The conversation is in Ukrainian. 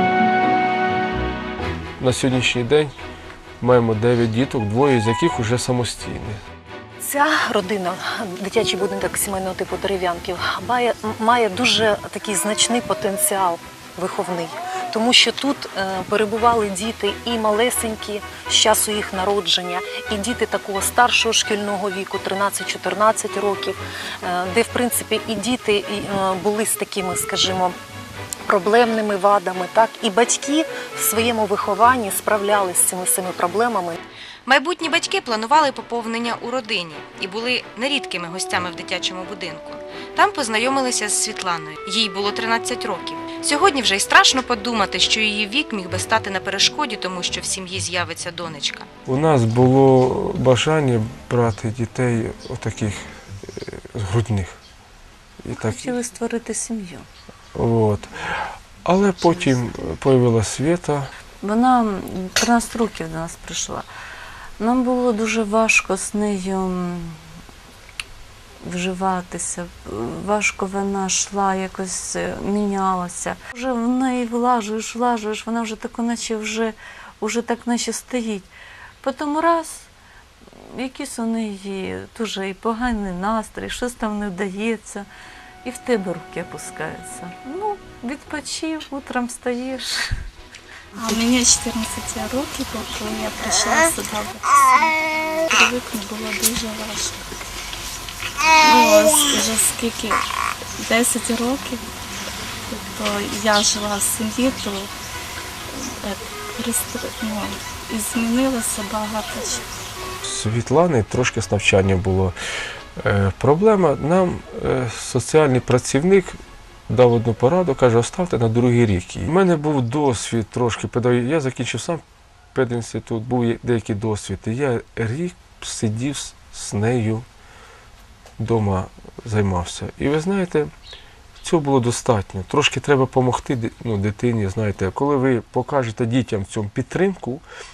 На сьогоднішній день маємо 9 діток, двоє з яких вже самостійні. Ця родина, дитячий будинок сімейного типу дерев'янків, має, має дуже такий значний потенціал виховний, тому що тут е, перебували діти і малесенькі з часу їх народження, і діти такого старшого шкільного віку, 13-14 років, е, де в принципі і діти і, е, були з такими, скажімо, проблемними вадами, так і батьки в своєму вихованні справлялися з цими всіми проблемами. Майбутні батьки планували поповнення у родині і були нерідкими гостями в дитячому будинку. Там познайомилися з Світланою. Їй було 13 років. Сьогодні вже й страшно подумати, що її вік міг би стати на перешкоді, тому що в сім'ї з'явиться донечка. У нас було бажання брати дітей отаких е, грудних. І так, Хотіли створити сім'ю. от. Але потім появилась Свята. Вона 13 років до нас прийшла. Нам було дуже важко з нею вживатися. Важко вона йшла, якось е, мінялася. Вже в неї влажуєш, влажуєш, вона вже так, наче вже, вже так наче стоїть. Потім раз, якийсь у неї дуже і поганий настрій, щось там не вдається, і в тебе руки опускаються. Ну, відпочив, утром встаєш. А мені 14 років, коли я прийшла сюди в Оксану. Привикнути було дуже важко. Ну, ось вже скільки 10 років, тобто я жила в сім'ї, то ну, і змінилося багато чого. Світлани трошки з навчанням було. Е, проблема нам е, соціальний працівник дав одну пораду, каже, оставте на другий рік. У мене був досвід трошки педагог. Я закінчив сам пединститут, був деякий досвід. І я рік сидів з- нею вдома займався. І ви знаєте, цього було достатньо. Трошки треба допомогти ну, дитині. Знаєте, коли ви покажете дітям в цьому підтримку,